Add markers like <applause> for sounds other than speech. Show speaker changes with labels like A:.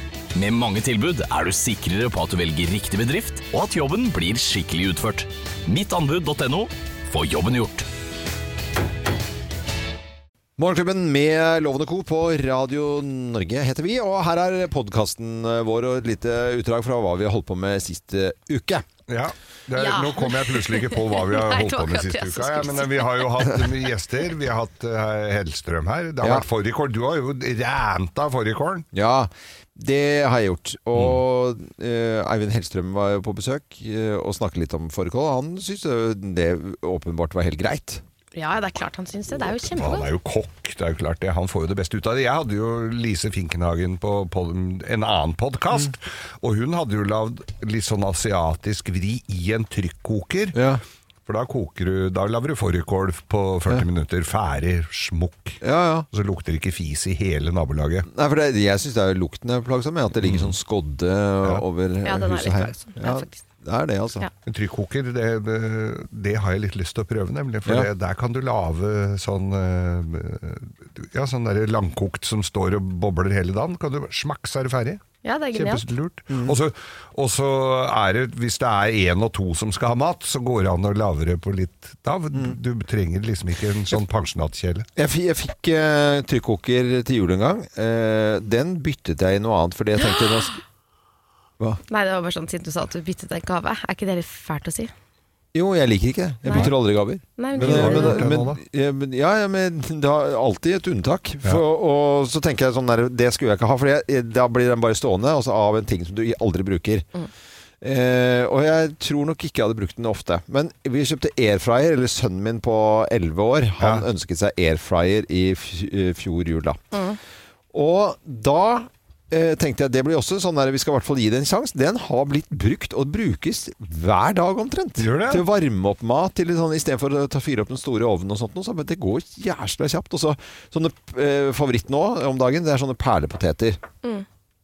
A: Med mange tilbud er du sikrere på at du velger riktig bedrift, og at jobben blir skikkelig utført. Mittanbud.no få jobben gjort.
B: Morgenklubben med Lovende Co. på Radio Norge heter vi, og her er podkasten vår og et lite utdrag fra hva vi holdt på med sist eh, uke.
C: Ja. Det, er-
D: Ja.
C: Nå kom jeg plutselig ikke på hva vi har
D: <laughs> Nei,
C: holdt
D: det
C: på
D: var
C: med
D: akkurat
C: siste
D: det jeg
C: uka. Ja,
D: skulle
C: men eh, vi har jo hatt mye gjester. Vi har hatt eh, Hellstrøm her. Det har
B: Ja.
C: vært fårikål. Du har jo rænta fårikålen.
B: Ja, det har jeg gjort. Og eh, Eivind Hellstrøm var jo på besøk eh, og snakket litt om fårikål. Han syntes det åpenbart var helt greit.
D: Ja, det er klart han syns det. Det er jo
C: Han
D: kjempegodt.
C: er jo kokk, det er jo klart det. Han får jo det beste ut av det. Jeg hadde jo Lise Finkenhagen på, pod- en annen podkast, og hun hadde jo lagd litt sånn asiatisk vri i en trykkoker.
B: Ja.
C: For da koker du, da lager du fårikål på 40 minutter, ferdig, smukk.
B: Ja, ja.
C: Og så lukter det ikke fis i hele nabolaget.
B: Nei, for det, jeg syns det er lukten er plagsom. ja, At det
C: Mm.
B: ligger sånn skodde over
D: Ja, den er
B: huset
D: litt
B: her.
D: plagsom, det er faktisk.
B: det er det, altså.
D: Ja.
C: En trykkoker, det, det har jeg litt lyst til å prøve, nemlig. For
B: Ja.
C: det, der kan du lage sånn eh, Ja, sånn derre langkokt som står og bobler hele dagen. Kan du Smakk, så er du ferdig.
D: Ja, det er genialt.
C: Kjempelurt.
B: Mm.
C: Og så- Og så er det, hvis det er én og to som skal ha mat, så går det an å lage det på litt da,
B: Mm.
C: Du trenger liksom ikke en sånn pensjonatkjele.
B: Jeg, fi- jeg fikk eh, trykkoker til jul en gang. Eh, den byttet jeg i noe annet, fordi jeg tenkte nå sk- Hva?
D: Nei, det var bare sånn siden du sa at du byttet deg gave. Er ikke det litt fælt å si?
B: Jo, jeg liker ikke det. Jeg bytter aldri gaver.
D: Nei, men,
B: Men,
D: du
C: har
D: gjorde
C: jo
D: det.
C: gjort det
B: men,
C: nå, da.
B: men, ja, men, ja, ja, men det er alltid et unntak. For, Og så tenker jeg sånn der, det skulle jeg ikke ha, for jeg, da blir den bare stående altså, av en ting som du aldri bruker. Eh, og jeg tror nok ikke jeg hadde brukt den ofte. Men vi kjøpte airfryer, eller sønnen min på 11 år, han
C: Ja.
B: ønsket seg airfryer i fj- eh, fjor jul, da.
D: Mm.
B: Og da eh, tenkte jeg det blir også sånn der vi skal i hvert fall gi det en sjanse. Den har blitt brukt og brukes hver dag omtrent.
C: Gjør det?
B: Til å varme opp mat til litt sånn, istedenfor å ta fyre opp den store ovnen og sånt. noe, Så, men det går jæsla kjapt. Og så sånne eh, favoritt nå om dagen, det er sånne perlepoteter.
D: Mm.